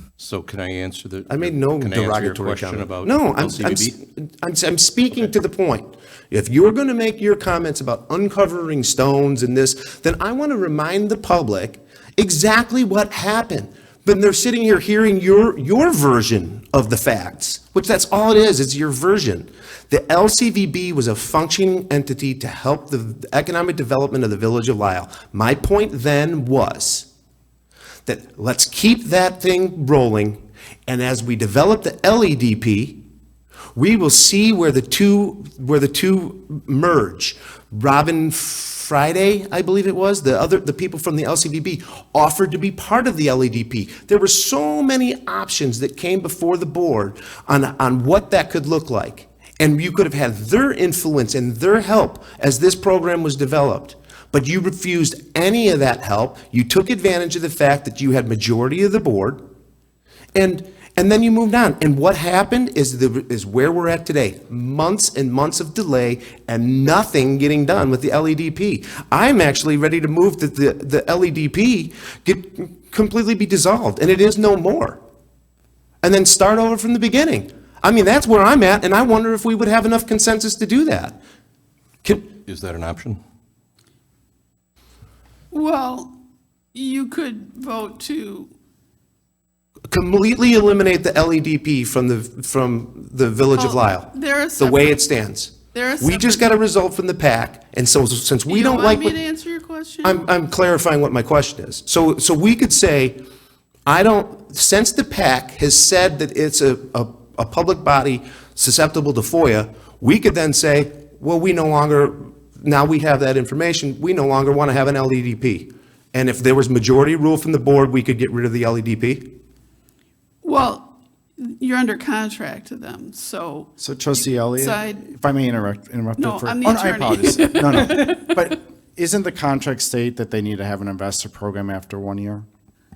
So can I answer the? I made no can I answer your derogatory question comment. about No, I'm, I'm, LCBB? I'm, I'm speaking to the point. If you're going to make your comments about uncovering stones and this, then I want to remind the public exactly what happened. Then they're sitting here hearing your, your version of the facts, which that's all it is, it's your version. The LCVB was a functioning entity to help the economic development of the village of Lyle. My point then was that let's keep that thing rolling, and as we develop the LEDP, we will see where the two, where the two merge. Robin Friday, I believe it was, the other, the people from the LCVB offered to be part of the LEDP. There were so many options that came before the board on, on what that could look like. And you could have had their influence and their help as this program was developed. But you refused any of that help. You took advantage of the fact that you had majority of the board. And, and then you moved on. And what happened is the, is where we're at today. Months and months of delay and nothing getting done with the LEDP. I'm actually ready to move that the, the LEDP get completely be dissolved and it is no more. And then start over from the beginning. I mean, that's where I'm at and I wonder if we would have enough consensus to do that. Can, Is that an option? Well, you could vote to, completely eliminate the LEDP from the, from the Village of Oh, Lyle. they're a The way separate- it stands. they're a We just separate- got a result from the pack, and so since we you don't don't like want me what to answer your question? I'm, I'm clarifying what my question is. So, so we could say, I don't, since the PAC has said that it's a, a, a public body susceptible to FOIA, we could then say, well, we no longer, now we have that information, we no longer want to have an LEDP. And if there was majority rule from the board, we could get rid of the E LEDP? Well, you're under contract to them, so. So trustee Elliott, Side- if I may interrupt, interrupt. No, you for- I'm the Oh, I attorney. apologize. No, no. But isn't the contract state that they need to have an investor program after one year?